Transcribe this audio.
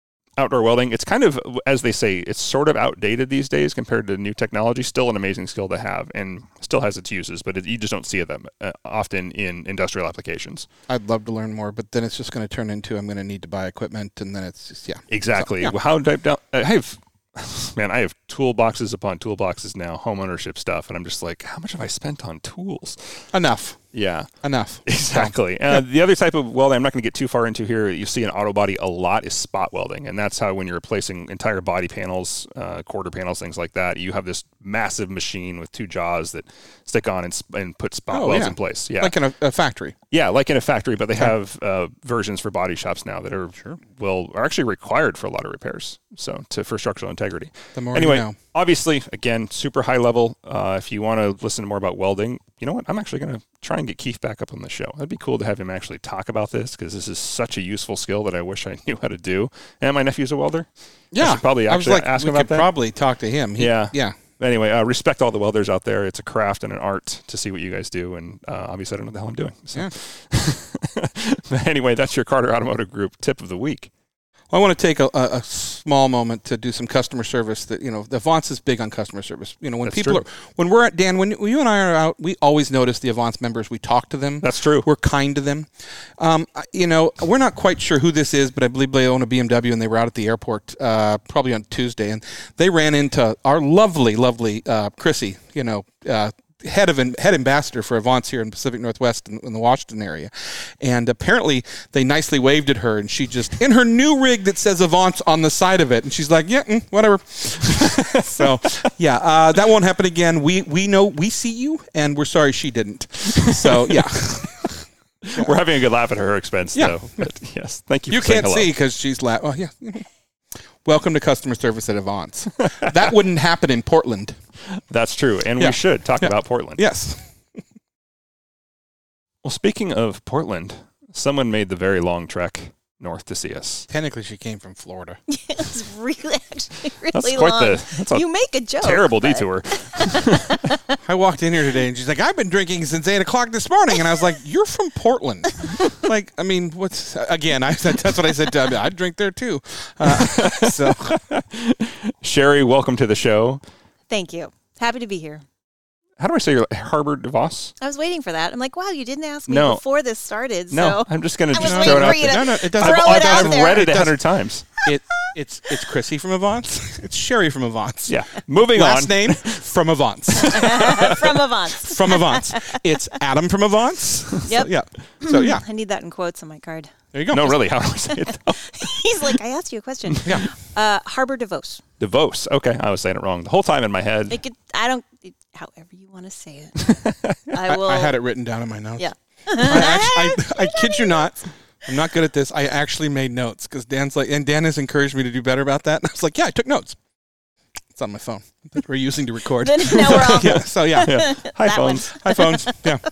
outdoor welding. It's kind of as they say, it's sort of outdated these days compared to new technology. Still an amazing skill to have, and still has its uses, but it, you just don't see them uh, often in industrial applications. I'd love to learn more, but then it's just going to turn into I'm going to need to buy equipment, and then it's just yeah. Exactly. How type down? I have. Man, I have toolboxes upon toolboxes now, home ownership stuff, and I'm just like, how much have I spent on tools? Enough, Yeah. enough. Exactly. Uh, the other type of welding I'm not going to get too far into here. You see in auto body a lot is spot welding, and that's how when you're replacing entire body panels, uh, quarter panels, things like that, you have this massive machine with two jaws that stick on and, sp- and put spot Oh, welds yeah. in place. Yeah, Like in a, a factory. yeah, like in a factory, but they have uh, versions for body shops now that are will are actually required for a lot of repairs. So to for structural integrity. The more anyway, you know. obviously, again, super high level. Uh, if you want to listen more about welding, you know what? I'm actually going to try and get Keith back up on the show. That'd be cool to have him actually talk about this because this is such a useful skill that I wish I knew how to do. And my nephew's a welder. Yeah, should probably I was actually like, ask we him about could that. probably talk to him. He- Yeah. yeah. Anyway, uh, respect all the welders out there. It's a craft and an art to see what you guys do. And uh, obviously, I don't know what the hell I'm doing. So. Yeah. But anyway, that's your Carter Automotive Group tip of the week. Well, I want to take a, a, a small moment to do some customer service. That you know, the Avance is big on customer service. You know, when That's people true. are when we're at Dan, when you and I are out, we always notice the Avance members. We talk to them. That's true. We're kind to them. Um, I- you know, we're not quite sure who this is, but I believe they own a BMW, and they were out at the airport uh, probably on Tuesday, and they ran into our lovely, lovely uh, Chrissy. You know. Uh, Head of head ambassador for Avance here in Pacific Northwest in, in the Washington area, and apparently they nicely waved at her, and she just in her new rig that says Avance on the side of it, and she's like, "Yeah, mm, whatever." so, yeah, uh, that won't happen again. We we know we see you, and we're sorry she didn't. So, yeah. We're having a good laugh at her expense, Yeah. though. But yes, thank you. You for saying can't hello. see because she's la- oh yeah. Welcome to customer service at Avance. that wouldn't happen in Portland. That's true, and Yeah. we should talk Yeah. about Portland. Yes. Well, speaking of Portland, someone made the very long trek north to see us. Technically, she came from Florida. it's really actually really That's quite long. the that's a you make a joke. terrible but- detour. I walked in here today and she's like, "I've been drinking since eight o'clock this morning," and I was like, "You're from Portland." like, I mean, what's again? I said that's what I said. To, I drink there too. Uh, so Sherry, welcome to the show. Thank you. Happy to be here. How do I say your Harbor DeVos? I was waiting for that. I'm like, wow, you didn't ask me No. before this started. No, so I'm just gonna I was just waiting throw it out. for you there. to- no, no, it doesn't. I've, throw it I've- out I've there. read it a It hundred times. It, it's it's Chrissy from Avance. It's Sherry from Avance. Yeah. Moving Last on. name from Avance. from Avance. from Avance. It's Adam from Avance. Yep. So, yeah. So yeah, I need that in quotes on my card. there you go. No, really. How do I say it? He's like, I asked you a question. Yeah. Uh, Harbor DeVos. DeVos. Okay, I was saying it wrong the whole time in my head. It could, I don't, it- however you want to say it. I will. I had it written down in my notes. Yeah. I, actu- I, I kid you not. I'm not good at this. I actually made notes because Dan's like, and Dan has encouraged me to do better about that. And I was like, yeah, I took notes. It's on my phone that we're using to record. Then now we're all. oh yeah. So yeah. Yeah. Hi, That one. phones. iPhones. Yeah.